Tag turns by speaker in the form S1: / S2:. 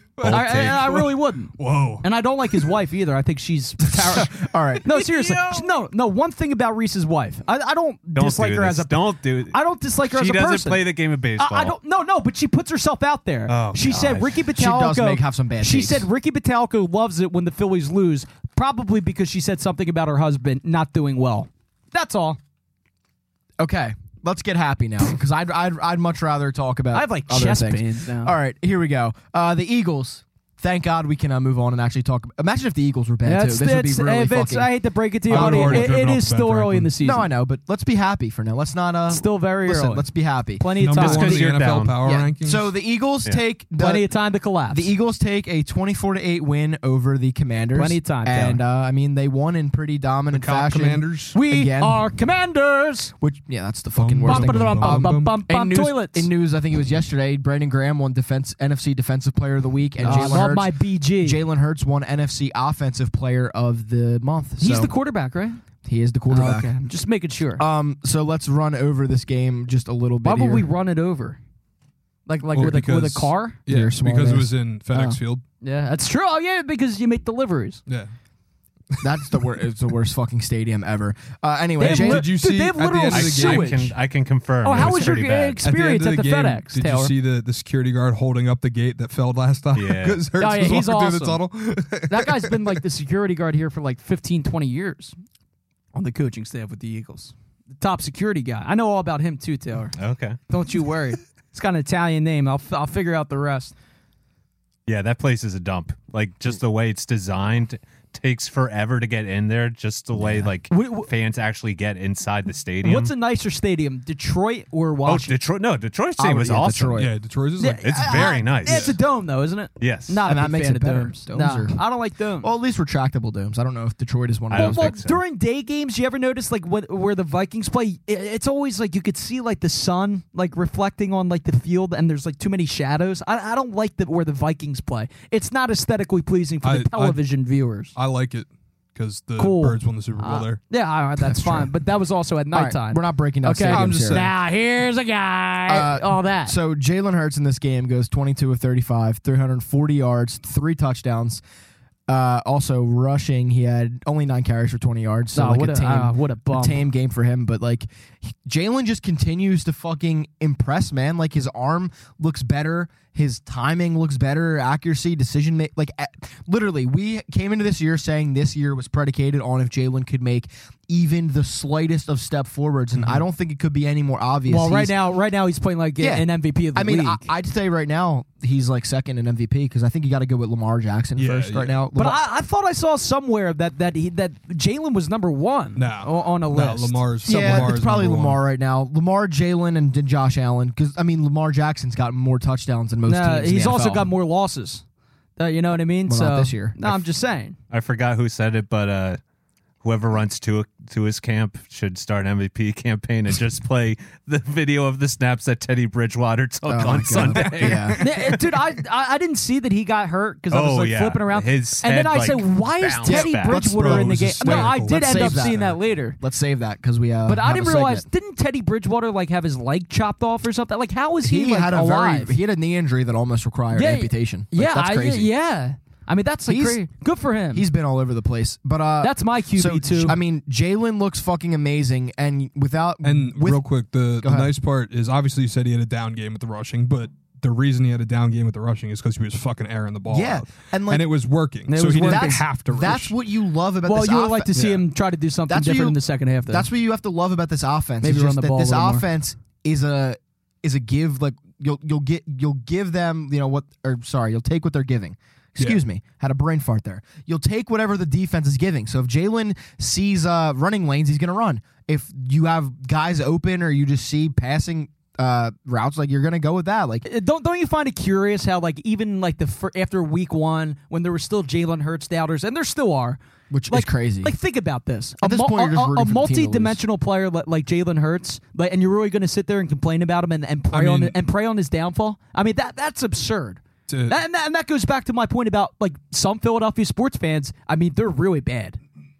S1: I, I, I really wouldn't.
S2: Whoa.
S1: And I don't like his wife either. I think she's terri-
S3: All right.
S1: no seriously. No, no. One thing about Reese's wife, I, I don't,
S4: don't
S1: dislike
S4: do
S1: her
S4: this.
S1: as a
S4: don't do.
S1: I don't dislike her
S4: She
S1: as a
S4: doesn't
S1: person.
S4: play the game
S1: I,
S4: of baseball.
S1: I don't. No, no. But she puts herself out there.
S4: Oh,
S1: she said
S4: God.
S1: Ricky Batalco.
S3: does make- have some bad
S1: She
S3: takes.
S1: said Ricky Batalco loves it when the Phillies lose, probably because she said something about her husband not doing well. That's all.
S3: Okay, let's get happy now because I'd, I'd I'd much rather talk about.
S1: I have, like,
S3: other
S1: chest
S3: things.
S1: pains now.
S3: All right, here we go. Uh, the Eagles. Thank God we can uh, move on and actually talk. Imagine if the Eagles were bad
S1: That's,
S3: too. This would
S1: that's,
S3: be really
S1: eh, Vince,
S3: fucking.
S1: I hate to break it to you,
S2: I would've
S1: buddy.
S2: already
S1: It,
S2: driven
S1: it
S2: off
S1: is
S2: to Ben
S1: still early in
S2: Franklin.
S1: the season.
S3: no, I know, but let's be happy for now. Let's not. Uh,
S1: Still very
S3: listen,
S1: early.
S3: Let's be happy.
S1: Plenty of
S2: Number
S1: time.
S2: one in the
S4: Because you're
S2: NFL
S4: down.
S2: power
S3: Yeah.
S2: rankings.
S3: So the Eagles take the,
S1: Plenty of time to collapse.
S3: The Eagles take a 24 to 8 win over the Commanders.
S1: Plenty of time,
S3: And uh,
S1: Taylor.
S3: I mean, they won in pretty dominant
S2: Cop
S3: fashion.
S2: commanders.
S1: we
S3: again.
S1: are commanders.
S3: Which, yeah, that's the fucking worst
S1: Bum,
S3: thing.
S1: bum, bum, bum, bum, bum,
S3: in,
S1: bum,
S3: news,
S1: toilets.
S3: in news, I think it was yesterday, Brandon Graham won defense NFC Defensive Player of the Week, and
S1: Oh, I
S3: Jalen
S1: love
S3: Hurts.
S1: my BG.
S3: Jalen Hurts won NFC Offensive Player of the Month.
S1: He's
S3: So
S1: the quarterback, right?
S3: he is the quarterback.
S1: Okay, I'm just making sure.
S3: Um, so let's run over this game just a little bit.
S1: Why would
S3: here.
S1: we run it over? Like like
S2: Well,
S1: with, a, with
S2: because-
S1: a car?
S2: Yeah,
S3: You're a smart
S2: because it
S3: ass.
S2: was in FedEx
S3: Oh.
S2: Field.
S1: Yeah, that's true. Oh yeah, because you make deliveries.
S2: Yeah.
S3: That's the worst. it's the worst fucking stadium ever. Uh, anyway,
S1: They
S3: Jalen-
S1: li-
S2: Did you
S1: Dude,
S2: see
S1: they
S2: at the
S1: literally
S2: end
S4: I,
S2: of the
S4: I
S2: game?
S1: sewage.
S4: can. I can confirm.
S1: Oh,
S4: It
S1: how was your
S4: pretty
S1: uh,
S4: bad.
S1: experience at the,
S2: game,
S1: FedEx,
S2: Did
S1: Taylor?
S2: you see the, the security guard holding up the gate that fell last time?
S4: Yeah.
S2: Because Hurts
S1: Oh, yeah,
S2: was
S1: he's
S2: walking through
S1: awesome.
S2: the tunnel.
S1: that guy's been like the security guard here for like 15, 20 years on the coaching staff with the Eagles. The top security guy. I know all about him too, Taylor.
S4: Okay.
S1: Don't you worry. it's got an Italian name. I'll, I'll figure out the rest.
S4: Yeah, that place is a dump. Like just the way it's designed takes forever to get in there. Just the way like
S1: Wh- wh-
S4: fans actually get inside the
S2: Mm-hmm.
S4: stadium.
S1: What's a nicer stadium, Detroit or
S4: oh
S1: Washington?
S4: Detroit? No, Detroit's
S3: I
S4: team
S3: would-
S4: was
S3: yeah,
S4: awesome.
S3: Detroit.
S2: yeah, Detroit's is
S1: Yeah,
S2: like
S4: It's very nice.
S1: It's a dome, though, isn't it?
S4: Yes.
S1: Not
S3: And
S1: a
S3: that
S1: big
S3: makes
S1: fan
S3: it
S1: of
S3: better.
S1: domes.
S3: Domes
S1: Nah,
S3: are-
S1: I don't like domes.
S3: Well, at least retractable domes. I don't know if Detroit is one of
S4: I
S3: those.
S4: don't
S1: well,
S4: think so.
S1: during day games, you ever notice like what, where the Vikings play? i- It's always like you could see like the sun like reflecting on like the field, and there's like too many shadows. I, I don't like the where the Vikings play. It's not aesthetically pleasing for the
S2: I- I-
S1: television viewers.
S2: I like it. because the
S1: Cool. Uh,
S2: Birds won the Super Bowl there.
S1: Yeah, all right, that's, fine. But that was also at
S3: All right,
S1: nighttime.
S3: we're not breaking down
S1: Okay.
S3: stadiums
S1: I'm
S2: just
S3: here.
S2: saying.
S1: Now Ah, here's a guy.
S3: Uh,
S1: all that.
S3: So Jalen Hurts in this game goes 22 of 35, 340 yards, three touchdowns. Uh, also rushing, he had only nine carries for 20 yards. So
S1: Oh,
S3: like
S1: what
S3: a
S1: a-
S3: tame,
S1: ah, what a bum.
S3: tame game for him. But like he- Jalen just continues to fucking impress, man. Like his arm looks better, his timing looks better, accuracy, decision make. Like eh, literally, we came into this year saying this year was predicated on if Jalen could make even the slightest of step forwards, and I don't think it could be any more obvious.
S1: Mm-hmm. well, right
S3: He's-
S1: now, right now he's playing like a-
S3: Yeah.
S1: an MVP of the
S3: I mean,
S1: league.
S3: I, I'd say right now he's like second in MVP because I think you got to go with Lamar Jackson
S2: Yeah,
S3: first right
S2: yeah.
S3: now.
S1: but
S3: Lamar-
S1: I, I thought I saw somewhere that that he, that Jalen was number one.
S2: No,
S1: o- on a
S2: No,
S1: list.
S2: Lamar's
S3: yeah,
S2: Lamar's
S3: it's probably
S2: number one.
S3: Lamar right now. Lamar, Jalen, and then Josh Allen because I mean Lamar Jackson's got more touchdowns than most
S1: Nah,
S3: teams. in
S1: he's
S3: the
S1: also
S3: NFL.
S1: got more losses. Uh, you know what I mean?
S3: Well,
S1: so
S3: not this year.
S1: No, I'm just saying.
S4: I forgot who said it, but uh, whoever runs to to his camp should start an MVP campaign and just play the video of the snaps that Teddy Bridgewater took
S3: Oh, my
S4: on
S3: God.
S4: Sunday.
S3: Yeah.
S1: N- Dude, I, I I didn't see that he got hurt because I was
S4: Oh,
S1: like
S4: yeah.
S1: flipping around.
S4: His
S1: and then
S4: head,
S1: I said,
S4: like,
S1: "Why is
S4: bounced
S1: Teddy
S4: back.
S1: Bridgewater in the
S2: Let's
S1: game?"
S2: throw
S1: No,
S2: this
S1: I
S2: away.
S1: did
S3: Let's
S1: end up
S3: save that.
S1: seeing that later.
S3: Let's save that because we. Uh,
S1: But I
S3: have
S1: didn't
S3: a
S1: realize.
S3: segment.
S1: Didn't Teddy Bridgewater like have his leg chopped off or something? Like, how was he,
S3: he
S1: like,
S3: had a
S1: alive?
S3: very he had a knee injury that almost required
S1: Yeah,
S3: amputation. Like,
S1: yeah,
S3: that's
S1: I-
S3: crazy.
S1: yeah. I mean, that's like
S3: He's-
S1: crazy. Good for him.
S3: He's been all over the place, but uh,
S1: That's my QB
S3: so,
S1: too.
S3: I mean, Jalen looks fucking amazing, and without
S2: And
S3: with
S2: real quick, the, the
S3: ahead.
S2: nice part is obviously you said he had a down game with the rushing, but the reason he had a down game with the rushing is because he was fucking airing the ball.
S3: Yeah,
S2: out.
S3: and, like,
S2: it was working,
S1: it
S2: so
S1: was
S2: he didn't
S1: working.
S2: have to. Rush.
S3: That's what you love about
S1: well,
S3: this
S1: you would
S3: off-
S1: like to see
S2: Yeah.
S1: him try to do something
S3: That's what
S1: different
S3: you-
S1: in the second half. Though.
S3: That's what you have to love about this offense.
S1: Maybe
S3: is
S1: run the
S3: just that
S1: ball a
S3: this
S1: little more.
S3: offense is a is a give like you'll you'll get you'll give them, you know what or sorry, you'll take what they're giving. Excuse me, had a brain fart there. You'll take whatever the defense is giving. So if Jalen sees uh, running lanes, he's gonna run. If you have guys open or you just see passing uh, routes, like you're gonna go with that. Like
S1: Uh, don't don't you find it curious how like even like the fir- after week one when there were still Jalen Hurts doubters and there still are,
S3: Which is
S1: like,
S3: crazy.
S1: Like think about this:
S3: At this point, you're just
S1: a,
S3: rooting for the team to lose.
S1: multi-dimensional player like, like Jalen Hurts, like, and you're really going to sit there and complain about him and, and pray on
S2: mean-
S1: and pray on his downfall? I mean that that's absurd.
S2: To-
S1: That- and, that, and that goes back to my point about like some Philadelphia sports fans. I mean, they're really bad. They